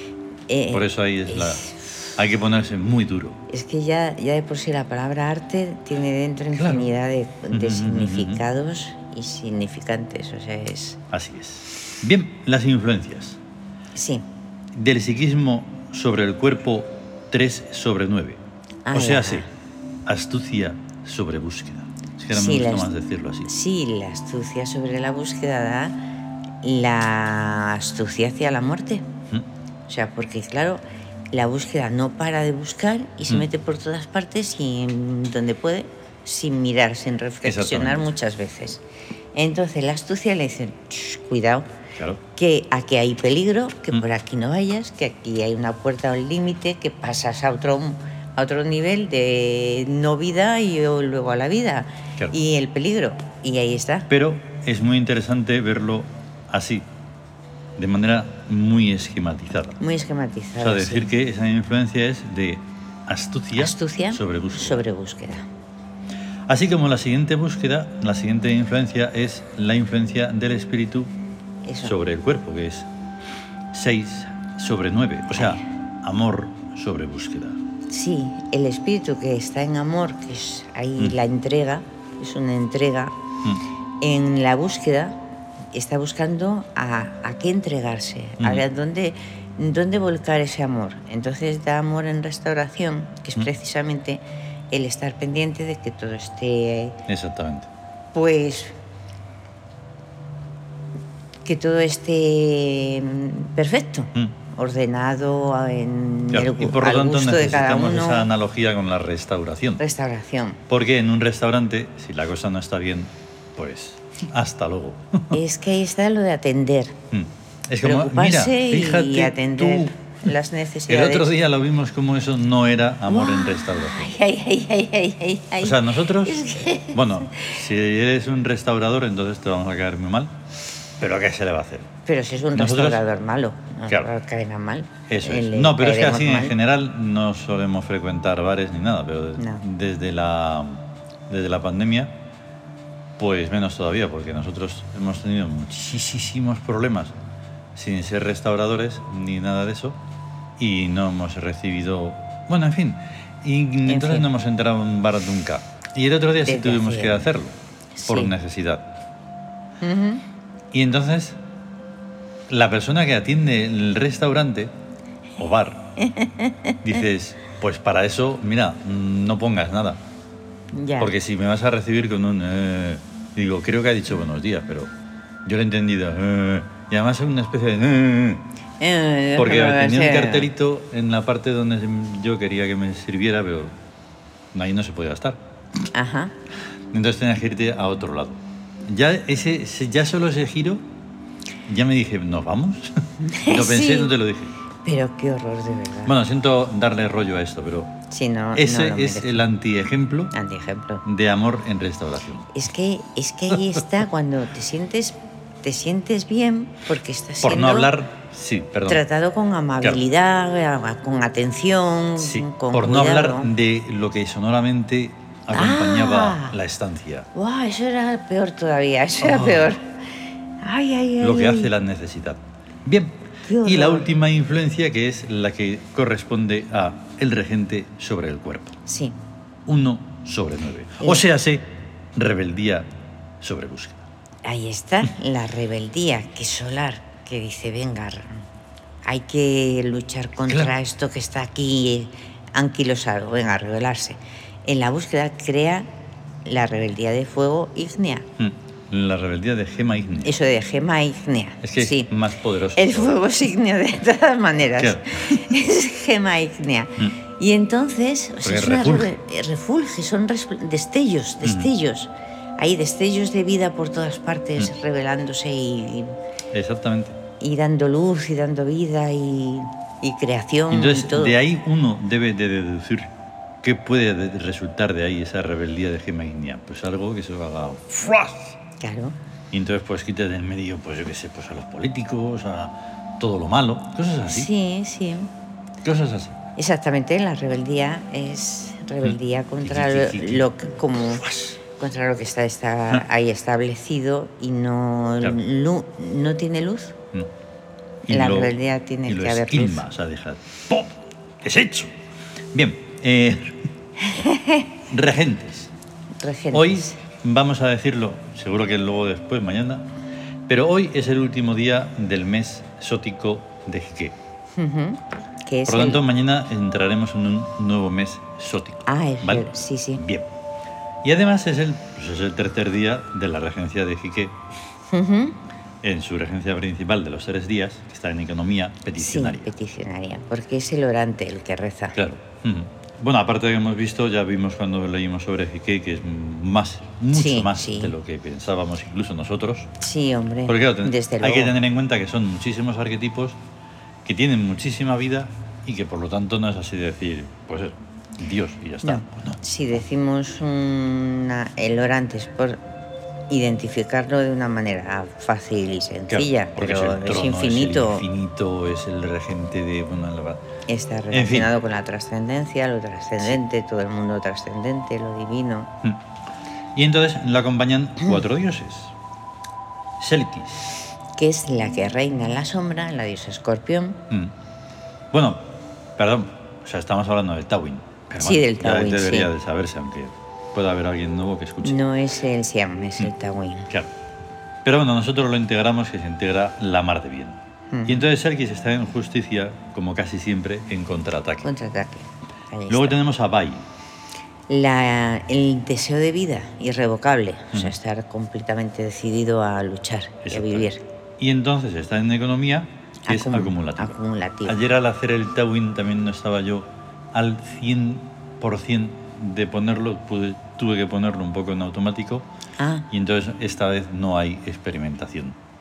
Eh, Por eso ahí es la. Hay que ponerse muy duro. Es que ya, ya de por sí la palabra arte tiene dentro Claro. infinidad de, Ujú, ujú, de ujú. significados y significantes. O sea, es. Así es. Bien, las influencias. Sí. Del psiquismo sobre el cuerpo 3 sobre 9. Ah, o sea, ya. sí. Astucia sobre búsqueda. Es que ahora Sí, me gusta las- más decirlo así. Sí, la astucia sobre la búsqueda da la astucia hacia la muerte. ¿Mm? O sea, porque claro, la búsqueda no para de buscar y se Mm. mete por todas partes y en donde puede, sin mirar, sin reflexionar Exactamente. muchas veces. Entonces la astucia le dicen, "Shh, cuidado, Claro. que aquí hay peligro, que Mm. por aquí no vayas, que aquí hay una puerta o un límite, que pasas a otro, a otro nivel de no vida y luego a la vida. Claro. Y el peligro. Y ahí está. Pero es muy interesante verlo así, de manera muy esquematizada. Muy O esquematizado. sea, sí. decir que esa influencia es de astucia, astucia sobre búsqueda. sobre búsqueda. Así como la siguiente búsqueda, la siguiente influencia es la influencia del espíritu Eso. sobre el cuerpo, que es 6 sobre 9. O sea, amor sobre búsqueda. Sí, el espíritu que está en amor, que es ahí Mm. la entrega, es una entrega, Mm, en la búsqueda está buscando a, a qué entregarse, a Ujú. ver dónde, dónde volcar ese amor. Entonces da amor en restauración, que es Mm. precisamente el estar pendiente de que todo esté, Exactamente. pues, que todo esté mm, perfecto, Mm. ordenado en Claro, el, y por lo al tanto gusto de cada necesitamos uno. esa analogía con la restauración. Restauración. Porque en un restaurante, si la cosa no está bien, pues hasta luego. Es que ahí está lo de atender. Mm. Es como, mira, preocuparse fíjate y atender tú. las El necesidades. otro día lo vimos como eso no era amor en Guau. restauración. Ay, ay, ay, ay, ay, ay. O sea, nosotros, Es que- bueno, si eres un restaurador, entonces te vamos a caer muy mal. Pero ¿qué se le va a hacer? Pero si es un nosotros- restaurador malo, nos Claro. va a caer mal. Eso Eh, es. le No, pero es que caeremos así mal. en general no solemos frecuentar bares ni nada, pero de- No. desde, la, desde la pandemia, pues menos todavía, porque nosotros hemos tenido muchísimos problemas sin ser restauradores ni nada de eso, y no hemos recibido. Bueno, en fin. Y entonces fin. no hemos entrado en bar nunca. Y el otro día sí Desde tuvimos hacía- que hacerlo, por Sí. necesidad. Ujú. Y entonces, la persona que atiende el restaurante o bar, dices, pues para eso, mira, mm, no pongas nada. Ya. Porque si me vas a recibir con un... eh, digo, creo que ha dicho buenos días, pero yo lo he entendido. eh, y además es una especie de... eh, Eh, porque pero tenía un ese- cartelito en la parte donde yo quería que me sirviera, pero ahí no se podía estar. Ajá. Entonces tenías que irte a otro lado. Ya, ese, ese- ya solo ese giro, ya me dije, ¿nos vamos? lo pensé, Sí. no te lo dije. Pero qué horror de verdad. Bueno, siento darle rollo a esto, pero Sí, no, Ah, no ese es lo merece. el antiejemplo Antiejemplo. de amor en restauración. Es que, es que ahí está cuando te sientes, te sientes bien porque estás Por no siendo hablar, sí, perdón. tratado con amabilidad, a- con atención, Sí, con por no cuidado. hablar de lo que sonoramente acompañaba Ah. la estancia, Guau, eso era peor todavía, eso era Oh. peor. Ay, ay, ay. lo que ay. hace la necesidad. Bien, Qué y la horror. última influencia que es la que corresponde a el regente sobre el cuerpo. Sí, 1 sobre 9. Eh. O sea, se rebeldía sobre búsqueda. ahí está la rebeldía que solar, que dice, venga, hay que luchar contra Claro. esto que está aquí eh, anquilosado, venga, rebelarse. En la búsqueda crea la rebeldía de fuego ígnea. Mm, La rebeldía de Gema Ignea. Eso de gema ígnea. Es que sí. es más poderoso. El fuego es ígneo de todas maneras. Claro. Es gema ígnea. Mm. Y entonces, o Porque sea, es una refulge. Mm. rebe- eh, refulge, son res- destellos, destellos. Hay destellos de vida por todas partes, Mm. revelándose y, Exactamente. y dando luz y dando vida y, y creación y Entonces, Mm, todo. de ahí uno debe de deducir qué puede de- resultar de ahí esa rebeldía de Gema Ignea. Pues algo que se lo haga ¡fuas! Claro. Y entonces, pues quita del medio, pues yo qué sé, pues a los políticos, a todo lo malo, cosas así. Sí, sí. Cosas así. Exactamente, la rebeldía es Mm. rebeldía contra Sí, lo, sí, sí, sí. lo que como contra lo que está, está Ah. ahí establecido y no Claro. lu- no tiene luz. No. La rebeldía tiene y lo que haber esquilma, luz. o sea, deja, ¡pum! ¡Deshecho! Bien, eh, regentes. Regentes. Hoy vamos a decirlo, seguro que luego después, mañana, pero hoy es el último día del mes sótico de Jiqué. Ujú, que es Por lo tanto, el- mañana entraremos en un nuevo mes sótico. Ah, es ¿vale? el- sí, sí. Bien. Y además es el, pues es el tercer día de la regencia de Jiqué, Ujú, en su regencia principal de los tres días, que está en economía Sí, peticionaria. peticionaria, porque es el orante el que reza. Claro. Ujú. Bueno, aparte de que hemos visto, ya vimos cuando leímos sobre Jiqué, que es más, mucho Sí, más sí. de lo que pensábamos incluso nosotros. Sí, hombre. Porque claro, ten- desde hay luego. que tener en cuenta que son muchísimos arquetipos, que tienen muchísima vida y que por lo tanto no es así de decir, pues eso, Dios y ya está. No, Pues no. Si decimos una- el orante es por identificarlo de una manera fácil y Claro, sencilla, porque pero es, el es, trono, infinito. Es el infinito, es el regente de... Bueno, la verdad. Está relacionado con la trascendencia, lo trascendente, todo el mundo trascendente, lo divino. Mm. Y entonces la acompañan cuatro dioses. Selitis. Que es la que reina en la sombra, la diosa escorpión. Mm. Bueno, perdón, o sea, estamos hablando del Tawin. pero Sí, bueno, del ya Tawin, debería sí. de saberse, aunque pueda haber alguien nuevo que escuche. No es el Siam, es el Tawin. Claro. Pero bueno, nosotros lo integramos que se integra la mar de bien. Mm. Y entonces Serkis está en justicia, como casi siempre, en contraataque. Contraataque. Ahí Luego está. tenemos a Bai. La- el deseo de vida, irrevocable. O sea, Mm. estar completamente decidido a luchar y a Exacto. vivir. Y entonces está en economía, que es Acum- acumulativa. acumulativa. Ayer al hacer el Tawin también no estaba yo al 100% de ponerlo, pude- tuve que ponerlo un poco en automático. Ah, Y entonces esta vez no hay experimentación.